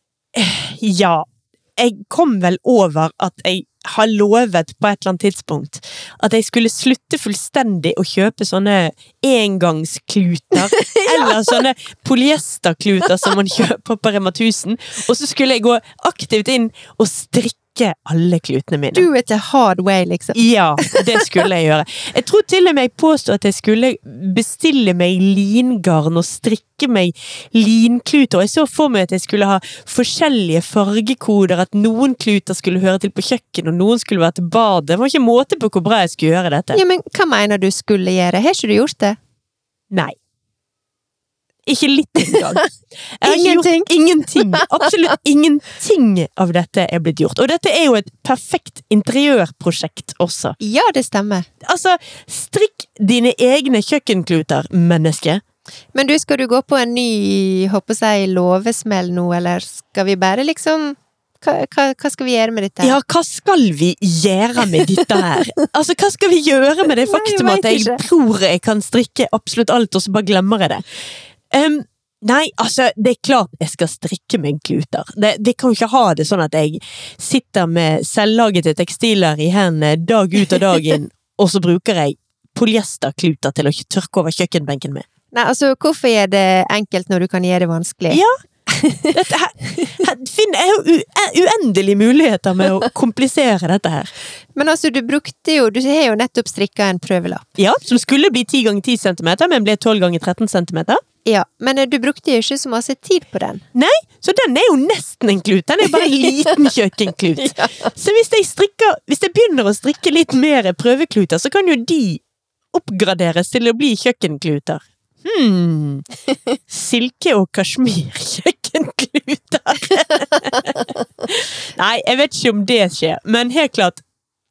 Ja. Jeg kom vel over at jeg har lovet på et eller annet tidspunkt at jeg skulle slutte fullstendig å kjøpe sånne engangskluter, eller sånne polyesterkluter som man kjøper på Rema 1000, og så skulle jeg gå aktivt inn og strikke alle klutene mine. Do it the hard way, liksom. Ja, det skulle jeg gjøre. Jeg tror til og med jeg påstod at jeg skulle bestille meg lingarn og strikke meg linkluter. Jeg så for meg at jeg skulle ha forskjellige fargekoder, at noen kluter skulle høre til på kjøkken, og noen skulle være til badet. Det var ikke måte på hvor bra jeg skulle gjøre dette. Ja, men hva mener du skulle gjøre? Har ikke du gjort det? Nei. Ikke litt engang. Jeg har ikke Ingenting. Gjort ingenting. Absolutt ingenting av dette er blitt gjort. Og dette er jo et perfekt interiørprosjekt også. Ja, det stemmer. Altså, strikk dine egne kjøkkenkluter, menneske. Men du, skal du gå på en ny, håper jeg, lovesmell nå, eller skal vi bare liksom hva, hva, hva skal vi gjøre med dette? Ja, hva skal vi gjøre med dette her? Altså, hva skal vi gjøre med det Nei, jeg faktum at vet jeg ikke. tror jeg kan strikke absolutt alt, og så bare glemmer jeg det? Em, nei, altså, det er klart jeg skal strikke meg kluter. Det, det kan jo ikke ha det sånn at jeg sitter med selvlagete tekstiler i hendene dag ut og dag inn, og så bruker jeg polyesterkluter til å tørke over kjøkkenbenken med. Nei, altså, hvorfor gjøre det enkelt når du kan gjøre det vanskelig? Ja. Dette her, her, Finn, er jo u, er uendelige muligheter med å komplisere dette her. Men altså, du brukte jo Du har jo nettopp strikka en prøvelapp. Ja, Som skulle bli 10 ganger 10 cm, men ble 12 ganger 13 cm. Ja, men eh, du brukte jo ikke så masse tid på den. Nei, så den er jo nesten en klut. Den er bare en liten kjøkkenklut. Så hvis jeg, strikker, hvis jeg begynner å strikke litt mer prøvekluter, så kan jo de oppgraderes til å bli kjøkkenkluter. Hmm. Silke- og kasjmirkjøkkenkluter. Nei, jeg vet ikke om det skjer, men helt klart